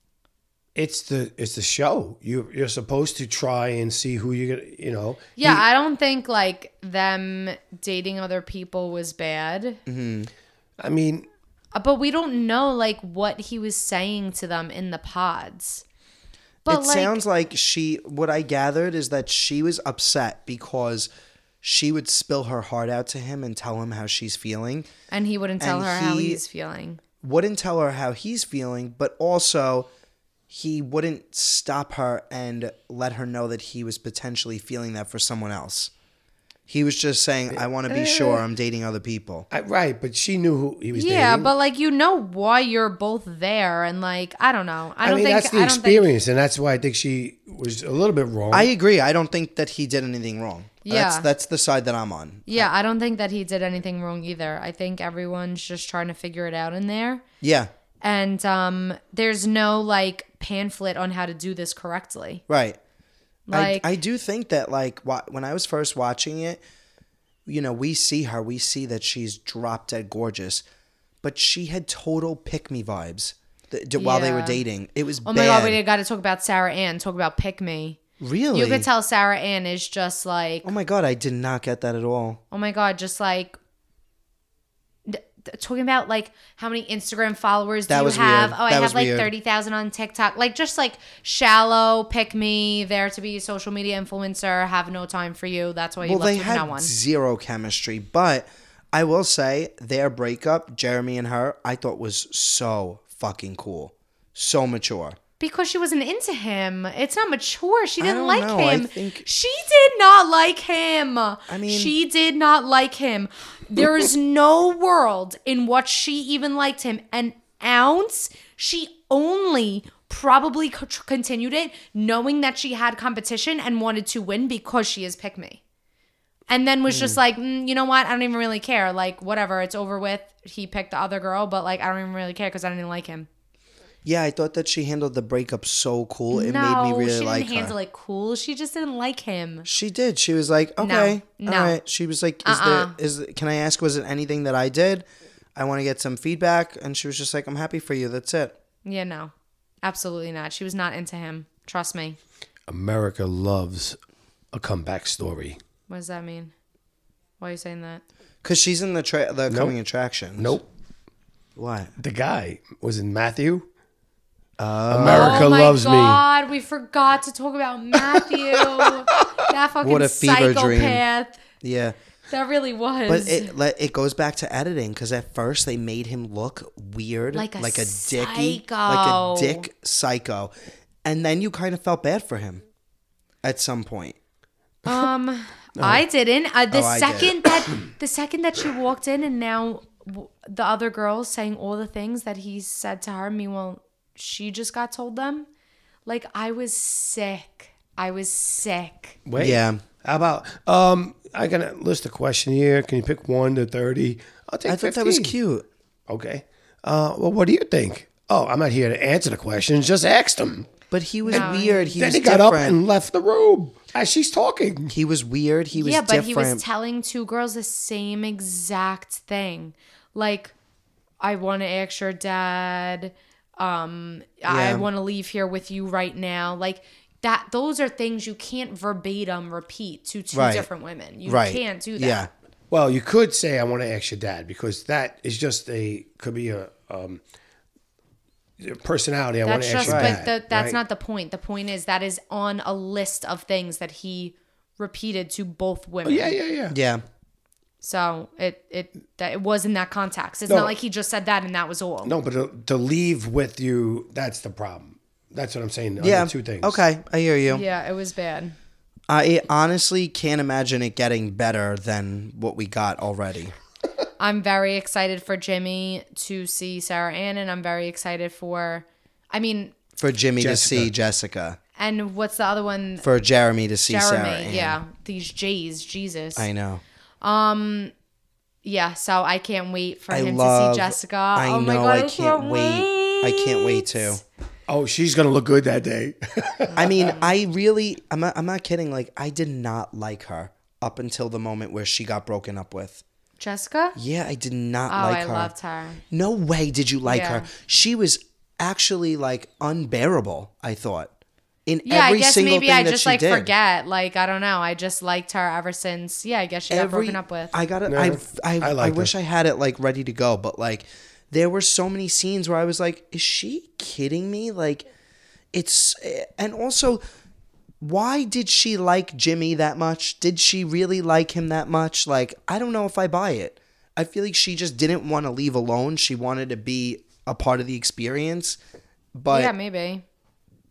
It's the it's the show. You you're supposed to try and see who you are you know. yeah, I don't think like them dating other people was bad. Mm. I mean, Uh, but we don't know like what he was saying to them in the pods. But it like, sounds like she. What I gathered is that she was upset because she would spill her heart out to him and tell him how she's feeling. and he wouldn't tell and her how he- he's feeling. wouldn't tell her how he's feeling, but also he wouldn't stop her and let her know that he was potentially feeling that for someone else. He was just saying, I want to Eh. be sure I'm dating other people. I, right? But she knew who he was. Yeah, dating. but like you know why you're both there, and like I don't know. I I, don't mean think that's the I don't think. experience, and that's why I think she was a little bit wrong. I agree. I don't think that he did anything wrong. That's, Yeah. that's the side that I'm on. Yeah, I don't think that he did anything wrong either. I think everyone's just trying to figure it out in there, Yeah, and um, there's no like pamphlet on how to do this correctly. right. Like I, I do think that, like, wa- when I was first watching it, you know, we see her, we see that she's drop dead gorgeous, but she had total pick me vibes. th- d- While they were Yeah. dating, it was oh bad. my god, we got to talk about Sarah Ann. Talk about pick me. Really? You could tell Sarah Ann is just like Oh my god, I did not get that at all. oh my god just like d- d- talking about like how many instagram followers That do you was have weird. oh i That have was like weird. 30000 on tiktok like just like shallow pick me there to be a social media influencer have no time for you that's why you Well, left they with no had one zero chemistry, but I will say their breakup, Jeremy and her, I thought was so fucking cool, so mature. because she wasn't into him it's not mature she I didn't don't like know. I him think- she did not like him i mean- she did not like him there is no world in what she even liked him an ounce she only probably co- tr- continued it knowing that she had competition and wanted to win because she is pick me and then was Hmm. just like mm, you know what i don't even really care like whatever it's over with he picked the other girl but like i don't even really care because i didn't like him Yeah, I thought that she handled the breakup so cool. It made me really she didn't like her. handle it cool. She just didn't like him. She did. She was like, okay, no. Uh-uh. all right. She was like, is there, is can I ask? Was it anything that I did? I want to get some feedback. And she was just like, I'm happy for you. That's it. Yeah, no, absolutely not. She was not into him. Trust me. America loves a comeback story. What does that mean? Why are you saying that? Cause she's in the tra- the coming attraction. Nope, What? the guy was in Matthew. Uh, America oh my loves me. God, we forgot to talk about Matthew. that fucking What a fever dream. psychopath. Yeah. That really was. But it like, it goes back to editing because at first they made him look weird, Like a dicky, psycho. like a dick psycho, and then you kind of felt bad for him at some point. Um, I didn't. Uh, the I did. second that the second that she walked in, and now w- the other girls saying all the things that he said to her. Meanwhile, she just got told them. Like I was sick. I was sick. Wait, Yeah. How about um? I gonna list a question here. Can you pick one to thirty? I'll take. I thought that was 15. cute. Okay. Uh, well, what do you think? Oh, I'm not here to answer the questions. Just ask them. But he was weird. He then was he got different. up and left the room as she's talking. he was weird. He was yeah, but different. he was telling two girls the same exact thing. Like, I want to ask your dad. Um, I Yeah. want to leave here with you right now. Like that. Those are things you can't verbatim repeat to two Right. different women. You right. can't do that. Yeah. Well, you could say I want to ask your dad because that is just a could be a um, personality. I want That's to ask just, your but dad. the, that's right? not the point. The point is that is on a list of things that he repeated to both women. Oh, Yeah, yeah, yeah. Yeah. So it it that it was in that context. It's No. not like he just said that and that was all. No, but to, to leave with you, that's the problem. That's what I'm saying. are the Yeah. two things. Okay. I hear you. Yeah, it was bad. I honestly can't imagine it getting better than what we got already. I'm very excited for Jimmy to see Sarah Ann, and I'm very excited for, I mean, For Jimmy to see Jessica, and what's the other one? for Jeremy to see Sarah. Jeremy. Ann. Yeah, these J's, Jesus. I know. yeah, so I can't wait for I him love. to see Jessica. I oh know. my god, I can't wait. I can't wait to. Oh, she's gonna look good that day. I Uh-uh. mean, I really, I'm not, I'm not kidding. Like, I did not like her up until the moment where she got broken up with. Jessica? Yeah, I did not Oh, like I her. loved her. No way did you like Yeah. her. She was actually like unbearable. I thought in Yeah, every I guess single maybe thing I that just she like did. forget. Like I don't know. I just liked her ever since. Yeah, I guess she got every, broken up with. I got it. No, I I, I I, liked her. wish I had it like ready to go, but like there were so many scenes where I was like, is she kidding me? Like it's and also why did she like Jimmy that much? Did she really like him that much? Like I don't know if I buy it. I feel like she just didn't want to leave alone. She wanted to be a part of the experience. But yeah, maybe.